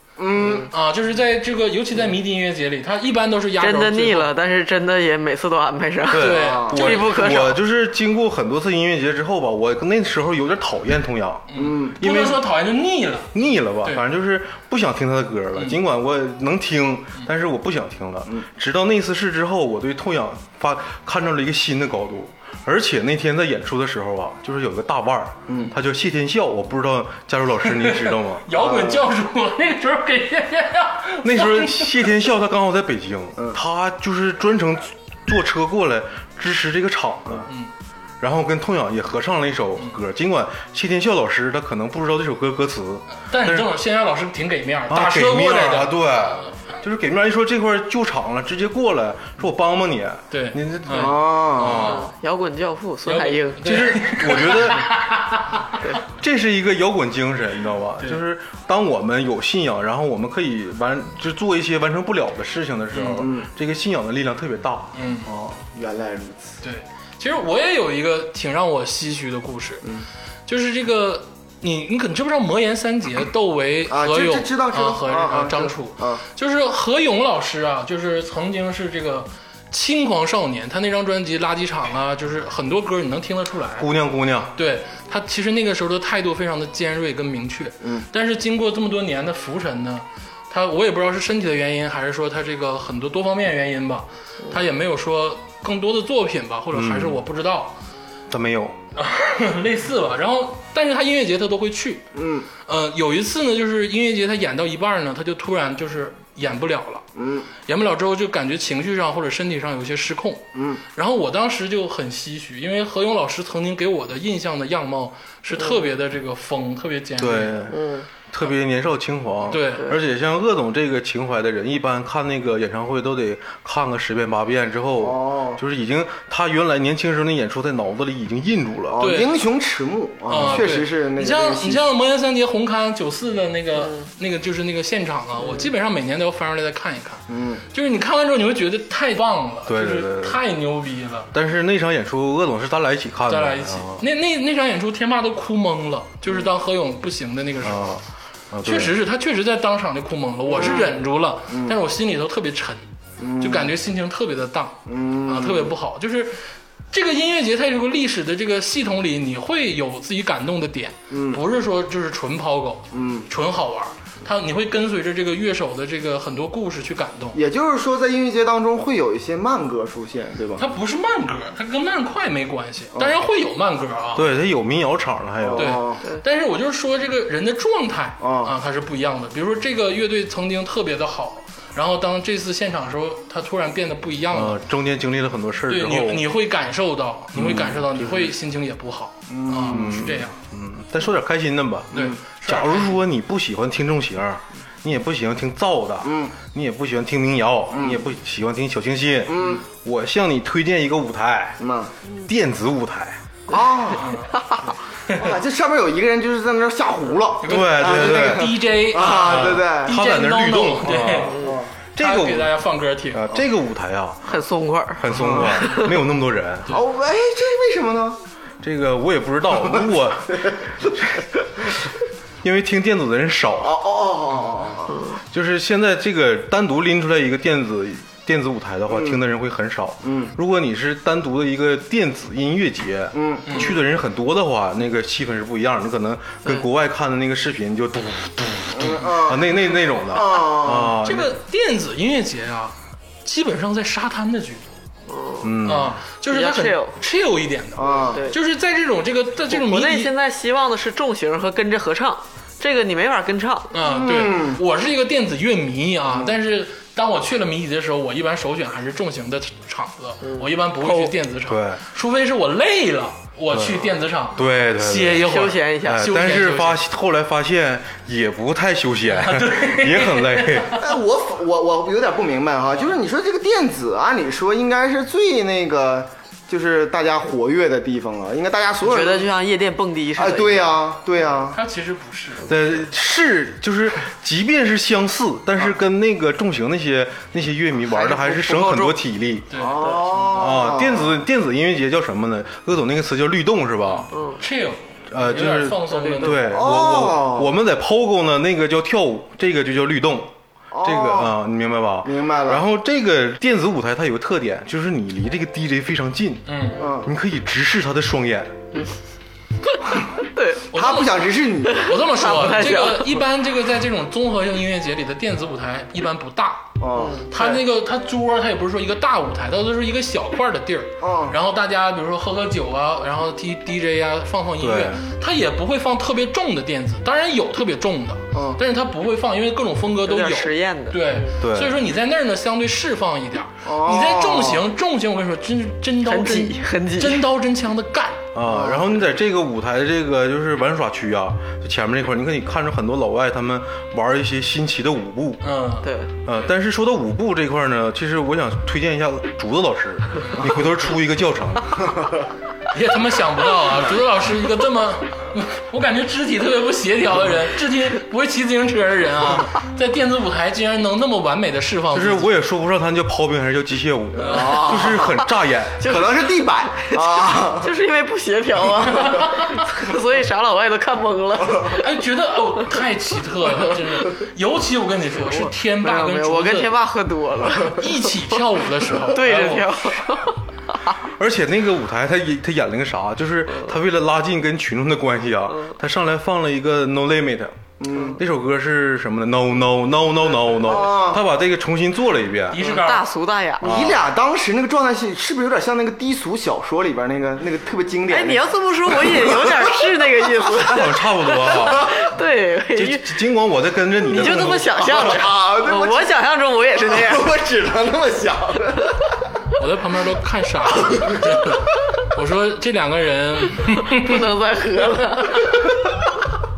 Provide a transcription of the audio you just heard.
嗯啊，就是在这个，尤其在迷笛音乐节里，他一般都是压轴。真的腻。了，但是真的也每次都安排上。对对啊我这必不可少我就是经过很多次音乐节之后吧，我那时候有点讨厌童谣，嗯，不因为能说讨厌就腻了，腻了吧对，反正就是不想听他的歌了。尽管我能听，但是我不想听了。直到那次试之后，我对痛痒发看到了一个新的高度。而且那天在演出的时候啊，就是有一个大腕儿，他叫谢天笑，我不知道佳茹老师您知道吗？摇滚教主那个时候给那时候谢天笑他刚好在北京，他就是专程坐车过来支持这个场子，然后跟痛痒也合唱了一首歌。尽管谢天笑老师他可能不知道这首歌歌词，但是正好线下老师挺给面儿，啊打给车面过来儿啊，的。对，就是给面儿一说这块儿救场了，直接过来说我帮帮你，对你这。嗯啊， 摇滚教父孙海英，对其实我觉得这是一个摇滚精神，你知道吧？就是当我们有信仰，然后我们可以完，就做一些完成不了的事情的时候，这个信仰的力量特别大。嗯，哦，原来如此，对，其实我也有一个挺让我唏嘘的故事，嗯就是这个你你可你知不知道魔岩三杰窦唯、啊何这勇这知道知道啊何啊啊张知道楚啊就是何勇老师啊，就是曾经是这个轻狂少年，他那张专辑《垃圾场》啊，就是很多歌你能听得出来。姑娘，姑娘，对他其实那个时候的态度非常的尖锐跟明确，嗯，但是经过这么多年的浮沉呢，他我也不知道是身体的原因，还是说他这个很多多方面原因吧，他也没有说更多的作品吧，或者还是我不知道，他没有，类似吧。嗯然后，但是他音乐节他都会去，嗯呃，有一次呢，就是音乐节他演到一半呢，他就突然就是演不了了，嗯演不了之后就感觉情绪上或者身体上有一些失控，嗯，然后我当时就很唏嘘，因为何勇老师曾经给我的印象的样貌是特别的这个疯，特别尖锐，啊对，嗯，特别年少轻狂。对而且像鄂总这个情怀的人，一般看那个演唱会都得看个十遍八遍之后，哦就是已经他原来年轻时候那演出在脑子里已经印住了。哦，对英雄迟暮啊，啊确对实是那你个。那个嗯像戏你像魔岩三杰红勘九四的那个、那个就是那个现场啊，嗯我基本上每年都要翻出来再看一看。嗯，就是你看完之后你会觉得太棒了，对对就对是对太牛逼了。但是那场演出，鄂总是咱俩一起看的，咱俩一起嗯啊，那那那场演出，天霸都哭懵了，就是当何勇不行的那个时嗯候，啊，啊确，实是他确实在当场就哭懵了，我是忍住了，嗯但是我心里头特别沉，就感觉心情特别的荡，啊，特别不好，就是这个音乐节它这个历史的这个系统里，你会有自己感动的点，嗯，不是说就是纯抛狗，嗯，纯好玩儿，它你会跟随着这个乐手的这个很多故事去感动。也就是说，在音乐节当中会有一些慢歌出现，对吧？它不是慢歌，它跟慢快没关系，当然会有慢歌啊，对，它有民谣场了，还有对哦但是我就是说这个人的状态、哦啊，它是不一样的。比如说这个乐队曾经特别的好，然后当这次现场的时候，它突然变得不一样了。呃，中间经历了很多事儿对之你后，，你会感受到，你会感受到，你会心情也不好，啊，是这样。嗯，咱说点开心的吧。对嗯，假如说你不喜欢听重型，你也不喜欢听燥的，嗯，你也不喜欢听民谣，你也不喜欢听小清新，嗯，我向你推荐一个舞台，嗯呐电子舞台。啊， 哇这上面有一个人就是在那儿吓糊了对对对那个对， DJ 啊，对不对？他在那儿律动 DJ Nono，对啊，这他个给大舞家放歌听，啊，这个舞台啊很松快儿。 很松啊快，没有那么多人。哦，哎，这为什么呢？这个我也不知道，如 果因为听电子的人哦少，啊哦哦哦哦就是现在这个单独拎出来一个电子电子舞台的话，听的人会很少。嗯，如果你是单独的一个电子音乐节，嗯，去的人很多的话，那个气氛是不一样的。你可能跟国外看的那个视频就嘟嘟嘟啊，那那那种的哦啊，哦，这个电子音乐节啊，基本上在沙滩的居多，嗯啊，就是它很比较 chill chill 一点的，啊，对就是在这种这个在这种国内迷现在希望的是重型和跟着合唱，这个你没法跟唱。啊，嗯对我是一个电子乐迷啊，但是当我去了迷笛的时候，我一般首选还是重型的场子，我一般不会去电子场，嗯对除非是我累了，我去电子场对对对歇一会儿，休闲一下哎休闲但休是闲啊发后来发现也不太休闲， 也很累。哎，我反我我有点不明白哈，就是你说这个电子，按理说应该是最那个，就是大家活跃的地方了，应该大家所有觉人得就像夜店蹦迪似的。哎，对呀、对呀、它其实不是，呃，是就是，即便是相似，但是跟那个重型那些那些乐迷玩的啊还是省很多体力对哦啊。电子电子音乐节叫什么呢？鄂总那个词叫律动是吧？ ，chill，呃，有就点是放松的那种对我嗯哦我我们在 POGO 呢，那个叫跳舞，这个就叫律动。这个啊、你明白吧？哦明白了然后这个电子舞台它有个特点，就是你离这个 DJ 非常近，嗯，嗯，你可以直视他的双眼。对，我他这么不想直视你，我这么说不，太这像个一般这个在这种综合性音乐节里的电子舞台一般不大，哦，它那个它桌它也不是说一个大舞台，它都是一个小块的地儿。嗯然后大家比如说喝喝酒啊，然后 T DJ 啊，放放音乐对，它也不会放特别重的电子，当然有特别重的，嗯但是它不会放，因为各种风格有都有。点实验的。对对所以说你在那儿呢，相对释放一点儿。哦你在重型，重型我跟你说，真真刀很真挤很挤真刀真枪的干。啊，哦然后你在这个舞台的这个就是玩耍区啊，就前面这块儿，你可以看着很多老外他们玩一些新奇的舞步。嗯，对，呃，但是说到舞步这块儿呢，其实我想推荐一下竹子老师，你回头出一个教程，也他妈想不到啊！竹子老师一个这么，我感觉肢体特别不协调的人，肢体不会骑自行车的人啊，在电子舞台竟然能那么完美的释放就自是己，哦我也说不上他叫刨冰还是叫机械舞， 就是很扎眼。可能是地板啊，就是因为不协调 啊，所以啥老外都看懵 了。哎，觉得哦太奇特了，真是。尤其我跟你说，是天没霸有跟没有，竹我跟子天霸喝多 了，一起跳舞的时候， 对着哎跳。哦 而且那个舞台他演他演了个啥，就是嗯他为了拉近跟群众的关系啊，他上来放了一个 No Limit。嗯，那首歌是什么呢？No No No No No No，啊他把这个重新做了一遍我。仪式嗯大哦感，俗大雅。你俩当时那个状态是是不是有点像那个低俗小说里边那个那个特别经典哎，的？你要这么说，我也有点是那个意那思。 好像差不多啊。对，尽尽管我在跟着你的你动作，就这么想象着啊对我我想象中我也是那 样。我只能那么想。我在旁边都看傻了。真的我说这两个人，不能再喝了。